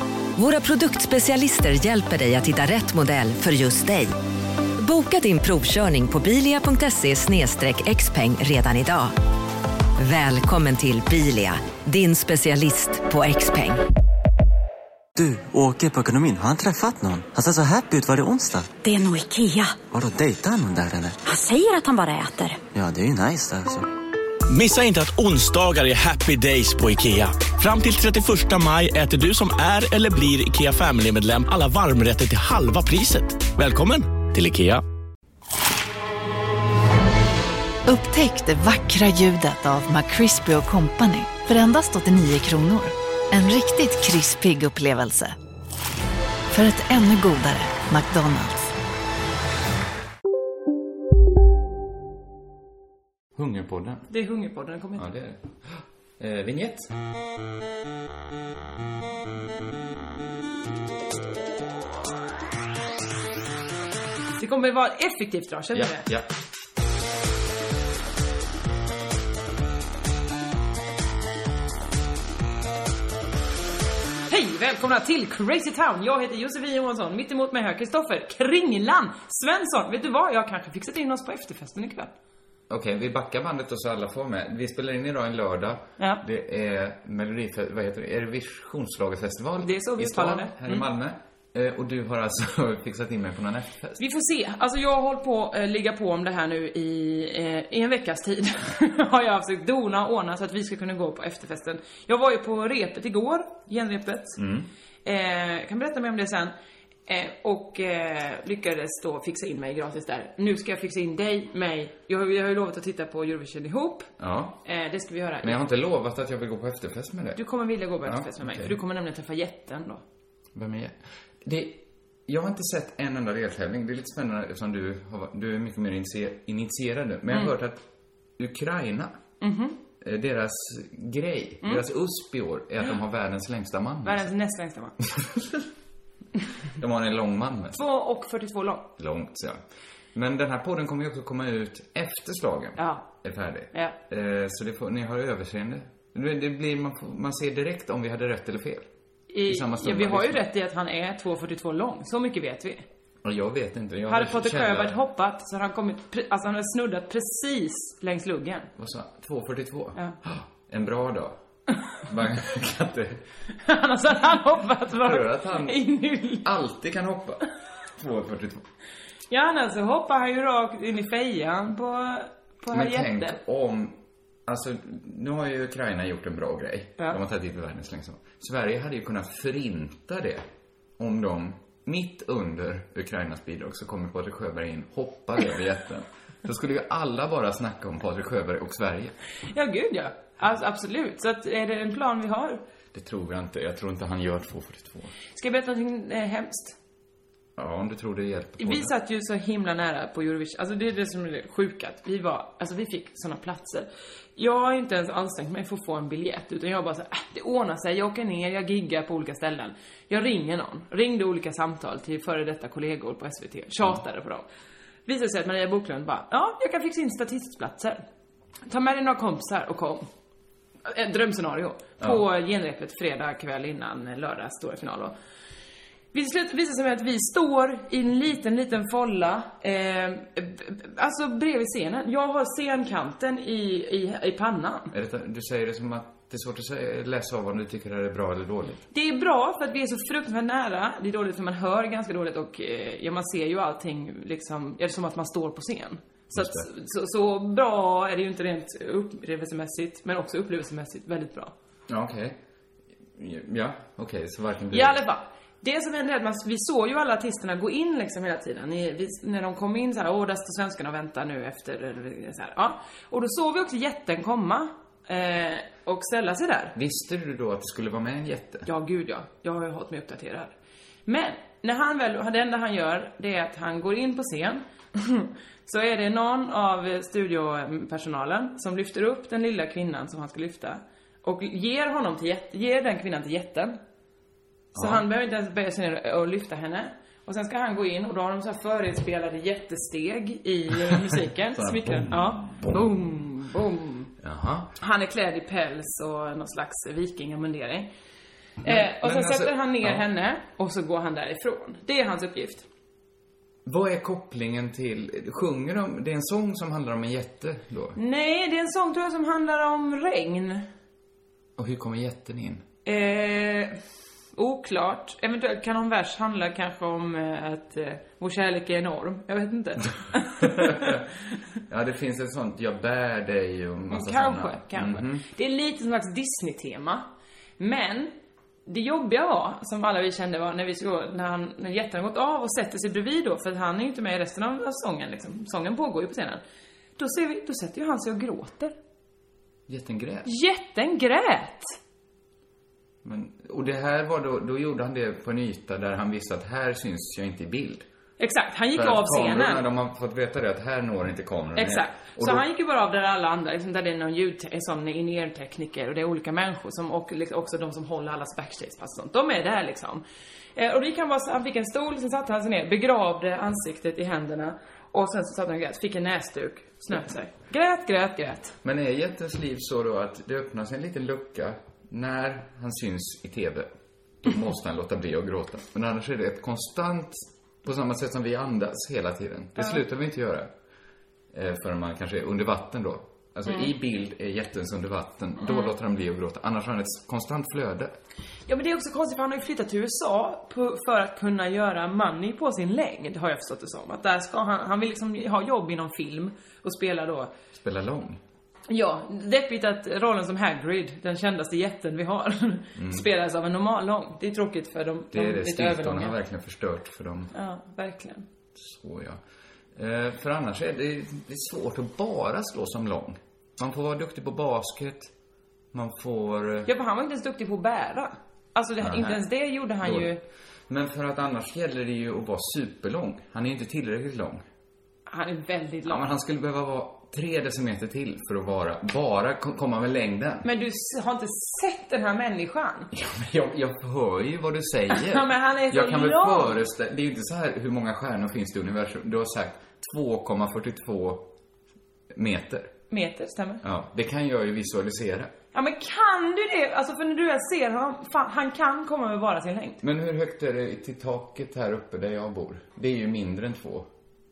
Våra produktspecialister hjälper dig att hitta rätt modell för just dig. Boka din provkörning på bilia.se xpeng redan idag. Välkommen till Bilia, din specialist på XPeng. Du, åker på ekonomin. Har han träffat någon? Han ser så happy ut. Var det onsdag? Det är nog Ikea. Har du dejtar han någon där eller? Han säger att han bara äter. Ja, det är ju nice där alltså. Missa inte att onsdagar är happy days på IKEA. Fram till 31 maj äter du som är eller blir IKEA Family-medlem alla varmrätter till halva priset. Välkommen till IKEA. Upptäck det vackra ljudet av McCrispy Company för endast 89 kronor. En riktigt krispig upplevelse. För ett ännu godare McDonalds. Hungerpodden. Det är Hungerpodden den kommer Ja, heta. det är det. Eh, vignett. Det kommer vara effektivt idag, känner Ja, du det? ja. Hej! Välkomna till Crazy Town! Jag heter Josefin Johansson, mitt emot mig här Kristoffer Kringlan Svensson. Vet du vad? Jag har kanske fixat in oss på efterfesten ikväll. Okej, vi backar bandet och så alla får med. Vi spelar in idag en lördag. Ja. Det är melodifest... Vad heter det? Eurovisionsschlagerfestival. Det är så vi i stan, uttalar det. Här i Mm. Malmö. Eh, och du har alltså fixat in mig på någon efterfest. Vi får se. Alltså jag har hållit på att eh, ligga på om det här nu i, eh, i en veckas tid. har jag försökt dona och ordna så att vi ska kunna gå på efterfesten. Jag var ju på repet igår, genrepet. Mm. Eh, jag kan berätta mer om det sen. Eh, och eh, lyckades då fixa in mig gratis där. Nu ska jag fixa in dig, mig. Jag, har- jag har ju lovat att titta på Eurovision ihop. Ja. Eh, det ska vi göra. Men jag har inte lovat att jag vill gå på efterfest med dig. Du kommer vilja gå på efterfest med mig, okej. för du kommer nämligen träffa jätten då. Vem är jag? det? Jag har inte sett en enda deltävling. Det är lite spännande eftersom du, har, du är mycket mer initie- initierad nu. Men jag Mm. har hört att Ukraina, Mm-hmm. eh, deras grej, deras USP i år är att de har världens längsta man. Mm. Världens näst längsta man. De har en lång man mest. 2 och 42 lång. Långt, så. Men den här podden kommer ju också komma ut efter slagen Ja. är färdig. Ja. Eh, Så det får, ni har överseende. Det det blir, man, får, man ser direkt om vi hade rätt eller fel. I, I samma ja, stund vi man har ju lyssnar. rätt i att han är 2,42 lång, så mycket vet vi. Och jag vet inte. Jag Hade har Patrik källare- Sjöberg hoppat så hade han kommit, pre- alltså han hade snuddat precis längs luggen. Vad sa 2.42? Ja. En bra dag. Man kan inte Annars hade han hoppat Tror du rakt att han- in i... alltid kan hoppa. 2.42. Ja, annars så hoppar han ju rakt in i fejan på, på Men herr tänk jätte. om... Alltså, nu har ju Ukraina gjort en bra grej. Ja. De har tagit hit världens längsta. Sverige hade ju kunnat förinta det om de mitt under Ukrainas bidrag så kommer Patrik Sjöberg in, hoppar över jätten. Då skulle ju alla bara snacka om Patrik Sjöberg och Sverige. Ja, gud ja. Alltså, absolut. Så att, är det en plan vi har? Det tror jag inte. Jag tror inte han gör 2.42. Ska jag berätta någonting eh, hemskt? Ja, om du tror det hjälper. på Vi det. satt ju så himla nära på Eurovision. Alltså det är det som är det sjuka. att Vi var, alltså vi fick såna platser. Jag har inte ens ansträngt mig för att få en biljett. Utan jag bara så här, "Äh, det ordnar sig. Jag åker ner, jag giggar på olika ställen. Jag ringer någon. Ringde olika samtal till före detta kollegor på SVT. Tjatade på dem. Visade sig att Maria Boklund bara, ja, jag kan fixa in statistplatser. Ta med dig några kompisar och kom. Ett drömscenario. På genrepet fredag kväll innan lördags stora final då. Vid slut visar det sig att vi står i en liten, liten folla, eh, b- b- alltså bredvid scenen. Jag har scenkanten i, i, i pannan. Är det, du säger det som att det är svårt att säga, läsa av om du tycker det här är bra eller dåligt. Det är bra för att vi är så fruktansvärt nära. Det är dåligt för man hör ganska dåligt och eh, ja, man ser ju allting liksom, är det som att man står på scen. Så, att, så, så bra är det ju inte rent upplevelsemässigt, men också upplevelsemässigt väldigt bra. Ja, okej. Ja, okej, så varken blir I alla fall. Det som hände är att man, vi såg ju alla artisterna gå in liksom hela tiden. I, vi, när de kom in så här, åh där står svenskarna och väntar nu efter, eller så här, ja. Och då såg vi också jätten komma eh, och ställa sig där. Visste du då att det skulle vara med en jätte? Ja, gud ja. Jag har ju hållit mig uppdaterad. Men, när han väl, det enda han gör, det är att han går in på scen. så är det någon av eh, studiopersonalen som lyfter upp den lilla kvinnan som han ska lyfta. Och ger honom till jätte, ger den kvinnan till jätten. Så han behöver inte ens böja sig ner och lyfta henne. Och sen ska han gå in och då har de så här förinspelade jättesteg i eh, musiken. Så här, Smickrande. boom, Ja. Boom, boom. Jaha. Han är klädd i päls och någon slags vikingamundering. Eh, och men sen alltså- sätter han ner ja. henne och så går han därifrån. Det är hans uppgift. Vad är kopplingen till, sjunger de, det är en sång som handlar om en jätte då? Nej, det är en sång tror jag som handlar om regn. Och hur kommer jätten in? Eh, oklart. Eventuellt kan någon vers handla kanske om eh, att eh, vår kärlek är enorm. Jag vet inte. Ja, det finns ett sånt, jag bär dig och massa Mm, kanske, såna. kanske. Mhm. Det är lite som ett slags Disney-tema. Men det jobbiga var, som alla vi kände var när vi skulle gå, när, han, när jätten har gått av och sätter sig bredvid då, för att han är ju inte med i resten av, av sången liksom. Sången pågår ju på scenen. Då, ser vi, då sätter ju han sig och gråter. Jätten grät. Jätten grät! Men, och det här var då, då gjorde han det på en yta där han visste att här syns jag inte i bild. Exakt, han gick För av att Kamerorna, scenen. de har fått veta det, att här når inte kameran ner. Exakt. Och Så då, han gick ju bara av där alla andra, liksom, där det är någon ljud, som ingenjörtekniker och det är olika människor som, och liksom också de som håller allas backstagepass och sånt. De är där liksom. Eh, och det gick han bara, så- han fick en stol, sen satte han sig ner, begravde ansiktet i händerna och sen så satt han och grät, fick en näsduk, snöt sig. Grät, grät, grät. Men är jättens liv så då att det öppnas en liten lucka när han syns i TV? Då måste han låta bli att gråta. Men annars är det ett konstant, på samma sätt som vi andas hela tiden. Det slutar vi inte göra. Eh, förrän man kanske är under vatten då. Alltså Mm. i bild är jättens under vatten. Då låter han bli att gråta. Annars har han ett konstant flöde. Ja men det är också konstigt för han har ju flyttat till USA på, för att kunna göra money på sin längd, har jag förstått det som. Att där ska han, han vill liksom ha jobb inom film och spela då Spela lång. Ja, deppigt att rollen som Hagrid, den kändaste jätten vi har, spelas av en normal lång. Det är tråkigt för de, Mm. Det är de det. lite Stilton har överlånga. verkligen förstört för dem. Ja, verkligen. Så ja. Eh, för annars är det, det är svårt att bara slå som lång. Man får vara duktig på basket. Man får... eh, Ja, för han var inte ens duktig på att bära. Alltså, det, inte nej. ens det gjorde han dåligt. ju. Men för att annars gäller det ju att vara superlång. Han är ju inte tillräckligt lång. Han är väldigt Ja, lång. men han skulle behöva vara tre decimeter till för att vara, bara ko- komma med längden. Men du s- har inte sett den här människan? Ja, men jag, jag hör ju vad du säger. Ja, men han är så jag kan lång. väl föreställa... Det är ju inte så här hur många stjärnor finns det i universum. Du har sagt 2,42 meter. Meter, stämmer. Ja, det kan jag ju visualisera. Ja, men kan du det? Alltså, för när du väl ser honom, fan, han kan komma med bara sin längd. Men hur högt är det till taket här uppe där jag bor? Det är ju mindre än två.